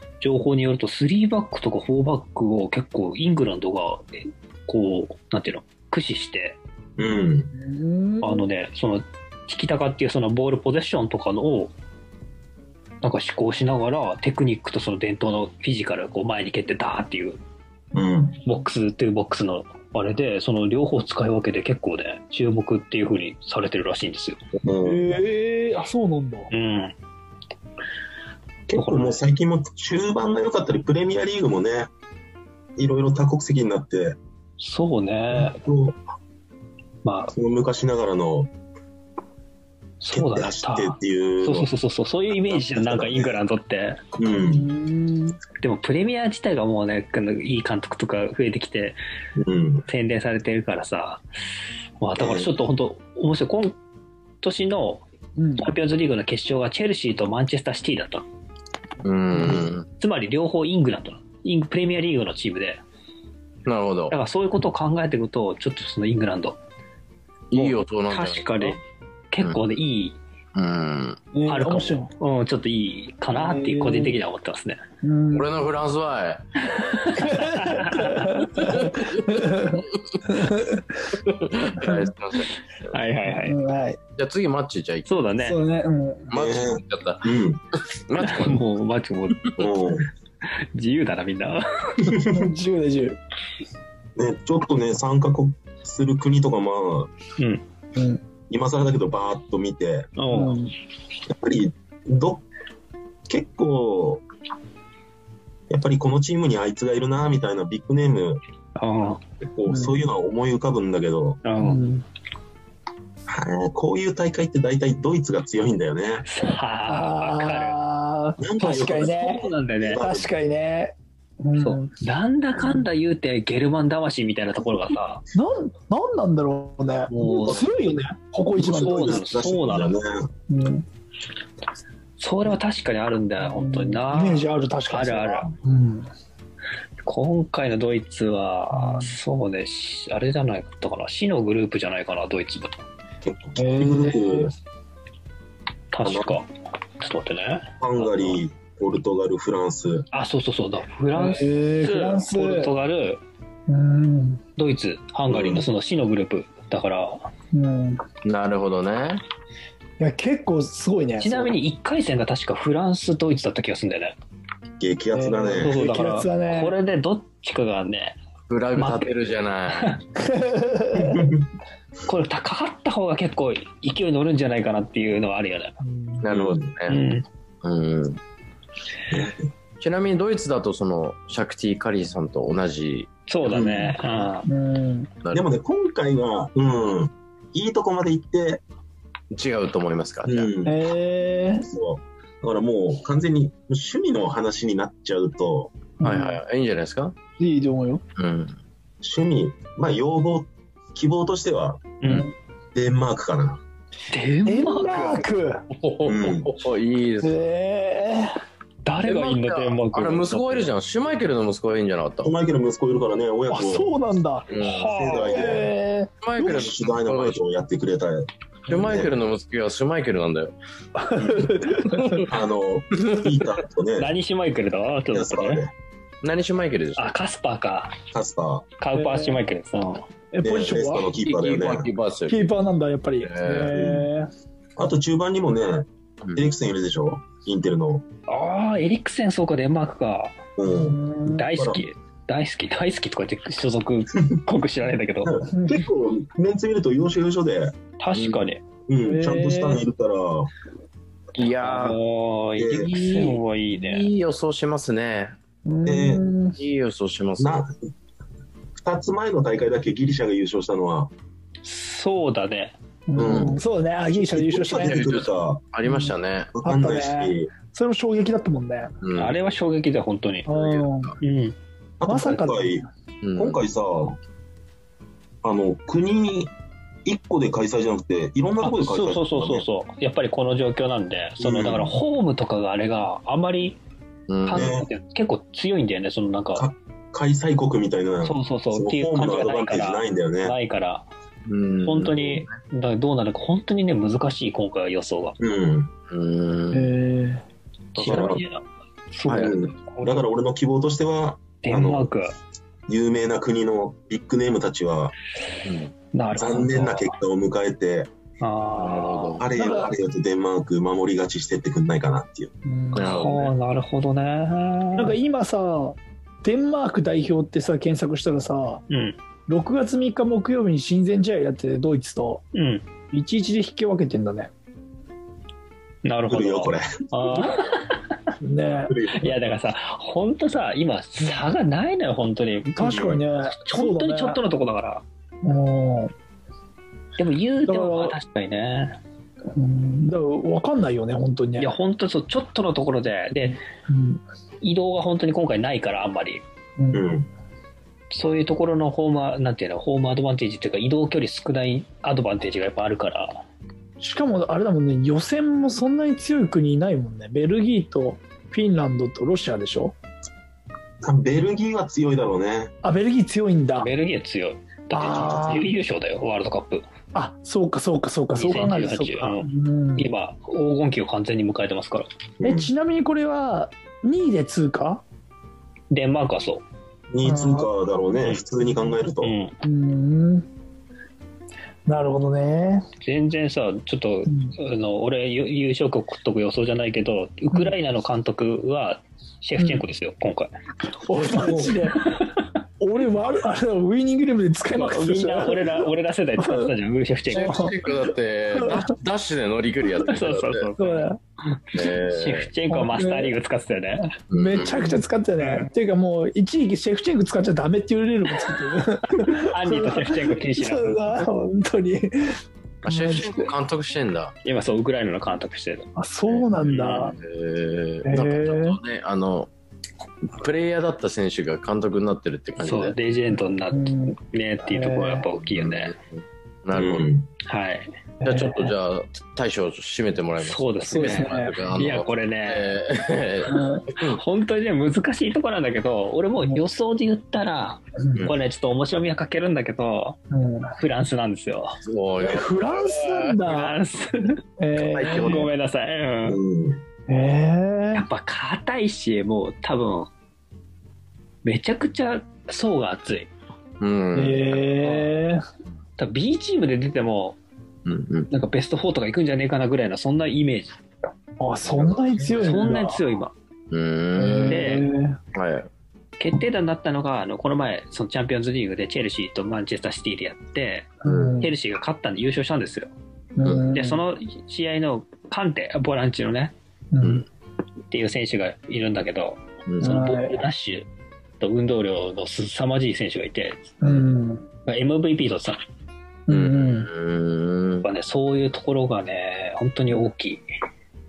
情報によると、3バックとか4バックを結構イングランドが、えこう、なんていうの、駆使して、うん。うんあのね、その、引きたかっていうそのボールポゼッションとかのを、なんか試行しながら、テクニックとその伝統のフィジカルをこう前に蹴ってダーっていう、うん。ボックスっていうボックスの、あれで、その両方使い分けて結構ね、注目っていう風にされてるらしいんですよ。うんえー、あそうなんだ。うん。結構もう最近も中盤が良かったり、プレミアリーグもね、いろいろ多国籍になって、そうね。まあ、その昔ながらの蹴そうだってね。走ってっていうそのうそうそうそう、そういうイメージじゃん、なんかイングランドって。う、うんんでもプレミア自体がもうね、あのいい監督とか増えてきて、うん、洗練されてるからさ。まあ、だからちょっと本当面白い。今年のうんチャンピオンズリーグの決勝がチェルシーとマンチェスターシティだったの。うん。つまり両方イングランドなのイングプレミアリーグのチームで。なるほどだ。からそういうことを考えていくと、ちょっとそのイングランド、いい音なんじゃない確かに。結構ね、いい、うん。ねあるかも面白いうん、ちょっといいかなっていう個人的には思ってますね。うん俺のフランスはえ。はいすいませんはいはいはう。ん はい。じゃあ次、マッチじゃあ行きそうだねそ。うね。うん。マッチ行っちゃった。うん、マッチ君もう、マジもうも自由だな、みんな。 10で10。うね、ちょっとね、参加国する国とか、まあ、うん今更だけど、バーっと見て、うん。やっぱりど、結構、やっぱりこのチームにあいつがいるなみたいなビッグネーム、結う構んそういうのは思い浮かぶんだけど、う。うんん。はいこういう大会って大体ドイツが強いんだよね。さあ、わかああなんかよく確かにねる。そうなんだよね。確かにね。うんそうなんだかんだ言うてゲルマン魂みたいなところがさなんなんなんだろうねもう強いよねここ一番そうなの出してくるんだよね。うんそれは確かにあるんだよ本当になイメージある確かにあるあるうん今回のドイツはそうねしあれじゃないかったかな死のグループじゃないかなドイツも結構、えー確かちょっと待ってねハンガリー、ポルトガル、フランス、あそうそうそうだフランス、えーフランスポルトガルうんドイツハンガリーのその死のグループだからうんなるほどね。いや結構すごいねちなみに1回戦が確かフランスドイツだった気がするんだよね激アツだえそうね。そうだか激アツだねらこれでどっちかがねフラグ立てるじゃない。これ高かった方が結構勢い乗るんじゃないかなっていうのはあるよね。うんなるほどうね。ん、うん。ちなみにドイツだとそのシャクティ・カリーさんと同じ。そうだね。うん うんでもね、今回は、うん、いいとこまで行って、違うと思いますか、じゃあうん、えそうだからもう完全に趣味の話になっちゃうと、ーはいはいはい。いいんじゃないですかいいと思う ようん。趣味、まあ要望、希望としては、うんデンマークかな。デデンンママーーククうんおいいですねえ誰がいいんだ、デンマーク。あれ、息子がいるじゃん。シュマイケルの息子がいいんじゃなかった。トマイケルの息子いるからね、親ー、あ子、世そうなんだうんシはあえーュマイケルの代息主子題のがいマいイじゃんクをやってくれた、シュマイケルの息子はシュマイケルなんだよ。あの、ピーターと ね、何シュマイケルだわ、ちょヤっスとパ待っーてね。ね、何シュマイケルでしょあ、カスパーか。カスパカウパーシュマイケルさ。うんえー、ね、ポレジショスンパーはのキーパーだよね。キーパーですよキーパーなんだやっぱりええーえあと中盤にもね、うんエリクセンいるでしょ、インテルの。ああ、エリクセン、そうか、デンマークか。うーんうん大好き。大好き、大好きとか言って所属国知らないんだけど、結構、メンツ見ると要所要所で、確かに。うへーん、ちゃんとしたのいるから、いあやあ、エリクセンはいいー、ね。いい予想しますね。うんえいい予想します。な2つ前の大会だけギリシャが優勝したのは、そうだね。う、うんそうだねあギリシャで優勝したどっから出ねてくるかありましたね。分かんないあったし、それも衝撃だったもんねうんあれは衝撃だよ、本当に。うんうん。あとまさ今かだ回、うん今回さ、あの国1個で開催じゃなくて、いろんなところで開そう催そうそうそうそそうやっぱりこの状況なんでそうのんだからホームとかがあれがあまりうん感ね結構強いんだよねそのなんかか開催国みたいな、そうそうそうそのっていうホーム感じのがないアドバンテかージらないんだよね。ないからうん本当にだからどうなるか本当にね難しい今回は予想がうん、うんえだかかららねそうはだいようねんだから俺の希望としては、デンマーク有名な国のビッグネームたちは、なるほど残念な結果を迎えて、なるほあどあれなんよかあれよとデンマーク守り勝ちしてってくんないかなっていう。ーうんなるあほどねーなるほどねなんか今さデンマーク代表ってさ検索したらさうん6月3日木曜日に親善試合やっててドイツとうん11で引き分けてんだねなる来ほるよ、どこれ。あーね来るよいやだからさ、本当さ、今、差がないのよ、本当に。確かにね本当にちょっとののとこだから。うんでも言うても、だあから確かにね。うんだから分かんないよね本当にねいや、本当そう、ちょっとのところで、で、うん移動が本当に今回ないから、あんまり。うんうんそういうところのホームア、なんていうの、ホームアドバンテージっていうか、移動距離少ないアドバンテージがやっぱあるから。しかもあれだもんね予選もそんなに強い国いないもんねベルギーとフィンランドとロシアでしょ多分ベルギーは強いだろうね。あベルギー強いんだベルギーは強い。だあっーて、準優勝だよ、ワールドカップ。あそうかそうかそうかそう考えるとそうか、 2018うん今、黄金期を完全に迎えてますから。えうんちなみにこれは2位で通過デンマークはそ2位通過だろううね、ん普通に考えるとう。う。ん。うんなるほどね、全然さ、ちょっと、うんあの俺ゆ優勝国とか予想じゃないけどウクライナの監督はシェフチェンコですよ、今回おマジで俺悪い あれだウイニングレベルで使いまくってみんな俺ら俺ら世代使ってたじゃんウーシェフチシェンコェフチェンコだってダッダッシュで乗り来るやつだってそうそうそうそうだよねシェフチェンコはマスターリーグ使ってたよねうんめちゃくちゃ使ってたね、っていうかもう一時期シェフチェンク使っちゃダメっていうルールも作ってるアンディとシェフチェンコ禁止そうなだ本当にあシェフチェンコ監督してんだ。今そうウクライナの監督してるあそうなんだ、えへーーなんかちょっとね、あの、プレイヤーだった選手が監督になってるって感じそう、で。レジェンドになっうてんねっていうところがやっぱ大きいよね。なるほど。うんはい。じゃあちょっとじゃあ大将締めてもらいます。そうですねそうですねいや、これね、れ。えー本当にね、難しいところなんだけど、俺も予想で言ったら、うんこれねちょっと面白みは欠けるんだけど、うんフランスなんですよ。 そうよフランスなんフだ。ランス。えはいってこごめんなさい。うんうんー、えやっぱ硬いし、もう多分、めちゃくちゃ層が厚い。うんー、え多分 B チームで出ても、うんうんなんかベスト4とか行くんじゃねえかなぐらいな、そんなイメージ。ー、あ、そんなに強いだそんなに強い今。うーんでえーはい決定打になったのが、あのこの前、そのチャンピオンズリーグでチェルシーとマンチェスターシティでやって、うんチェルシーが勝ったんで優勝したんですよ。うんで、その試合のカンテ、ボランチのね、うんっていう選手がいるんだけど、うんそのボールダッシュと運動量の凄まじい選手がいて、うん、 MVP とってたのやう、うんーんっぱね、そういうところがね、本当に大きい。